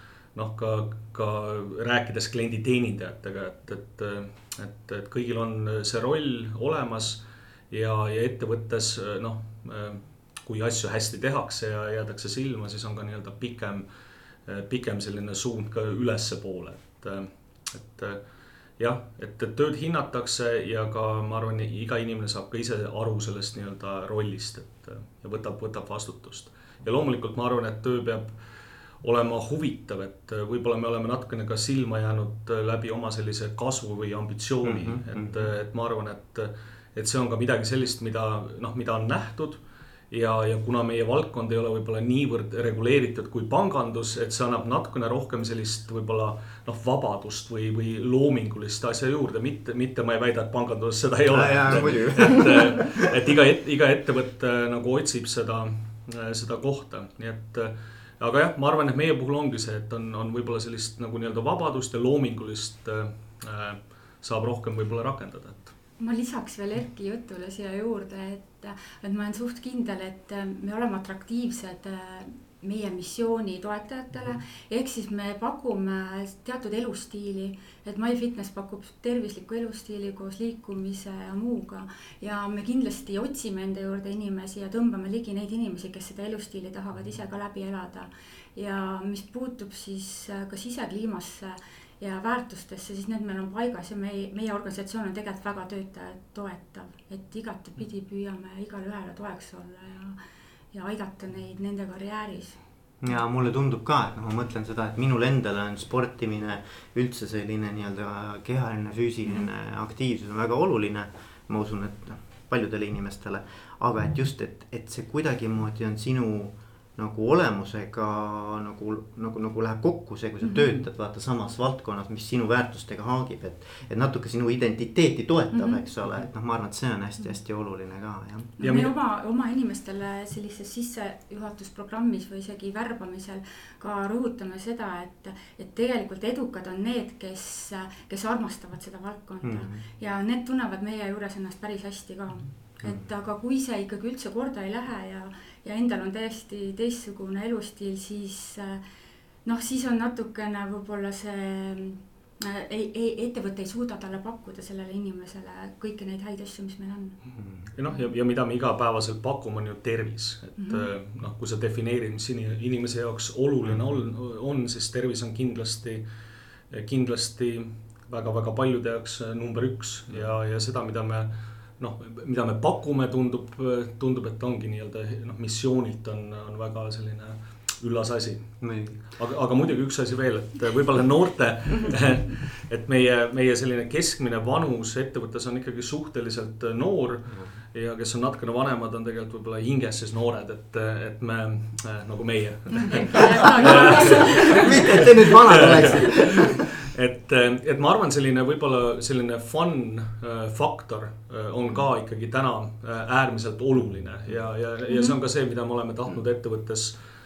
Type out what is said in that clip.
noh, ka, ka rääkides klienditeenindajatega, et, et, et, et kõigil on see roll olemas ja, ja ettevõttes noh, kui asju hästi tehakse ja jäädakse silma, siis on ka nii-öelda pikem Äh, pikem selline suund ka ülespoole, et, äh, et äh, jah, et, et tööd hinnatakse ja ka ma arvan, iga inimene saab ka ise aru sellest nii-öelda rollist, et ja võtab, võtab vastutust. ja loomulikult ma arvan, et töö peab olema huvitav, et võib-olla me oleme natukene ka silma jäänud läbi oma sellise kasvu või ambitsiooni mm, -hmm. et, mhm. et ma arvan, et, et see on ka midagi sellist, mida noh, mida on nähtud ja, ja kuna meie valdkond ei ole võib-olla niivõrd reguleeritud kui pangandus, et see annab natukene rohkem sellist võib-olla noh, vabadust või, või loomingulist asja juurde, mitte, mitte ma ei väida, et panganduses seda ei ole. et, et iga, iga ettevõte nagu otsib seda, seda kohta, nii et aga jah, ma arvan, et meie puhul ongi see, et on, on võib-olla sellist nagu nii-öelda vabadust ja loomingulist äh, saab rohkem võib-olla rakendada, ma lisaks veel Erki jutule siia juurde, et, et ma olen suht kindel, et me oleme atraktiivsed äh, meie missiooni toetajatele. ehk siis me pakume teatud elustiili, et MyFitness pakub tervislikku elustiili koos liikumise ja muuga. ja me kindlasti otsime enda juurde inimesi ja tõmbame ligi neid inimesi, kes seda elustiili tahavad ise ka läbi elada. ja mis puutub siis äh, ka sisekliimasse ja väärtustesse, siis need meil on paigas ja meie, meie organisatsioon on tegelikult väga töötajat toetav. et igatepidi püüame igale ühele toeks olla ja, ja aidata neid nende karjääris ja mulle tundub ka, et noh, ma mõtlen seda, et minul endal on sportimine üldse selline nii-öelda kehaline, füüsiline mm -hmm. aktiivsus on väga oluline. ma usun, et noh, paljudele inimestele, aga et just, et, et see kuidagimoodi on sinu nagu olemusega nagu, nagu, nagu läheb kokku see, kui sa mm -hmm. töötad vaata samas valdkonnas, mis sinu väärtustega haagib, et. et natuke sinu identiteeti toetab mm, -hmm. eks ole, et noh, ma arvan, et see on hästi-hästi oluline ka jah. ja me oma, oma inimestele sellises sissejuhatusprogrammis või isegi värbamisel ka rõhutame seda, et, et tegelikult edukad on need, kes, kes armastavad seda valdkonda mm -hmm. ja need tunnevad meie juures ennast päris hästi ka. et aga kui see ikkagi üldse korda ei lähe ja ja endal on täiesti teistsugune elustiil, siis äh, noh, siis on natukene võib-olla see äh, ei, ei, ettevõte ei suuda talle pakkuda sellele inimesele kõiki neid häid asju, mis meil on. ja noh, ja, ja mida me igapäevaselt pakume, on ju tervis, et mm -hmm. noh, kui sa defineerid, mis inimese jaoks oluline on, on, siis tervis on kindlasti, kindlasti väga-väga paljude jaoks number üks ja, ja seda, mida me noh, mida me pakume, tundub, tundub, et ongi nii-öelda noh, missioonilt on, on väga selline üllas asi. aga, aga muidugi üks asi veel, et võib-olla noorte, et meie, meie selline keskmine vanus ettevõttes on ikkagi suhteliselt noor. ja kes on natukene vanemad, on tegelikult võib-olla hinges siis noored, et, et me nagu meie mitte, et te nüüd vanad oleksite et, et ma arvan, selline võib-olla selline fun äh, faktor äh, on ka ikkagi täna äh, äärmiselt oluline. Ja, ja, ja see on ka see, mida me oleme tahtnud ettevõttes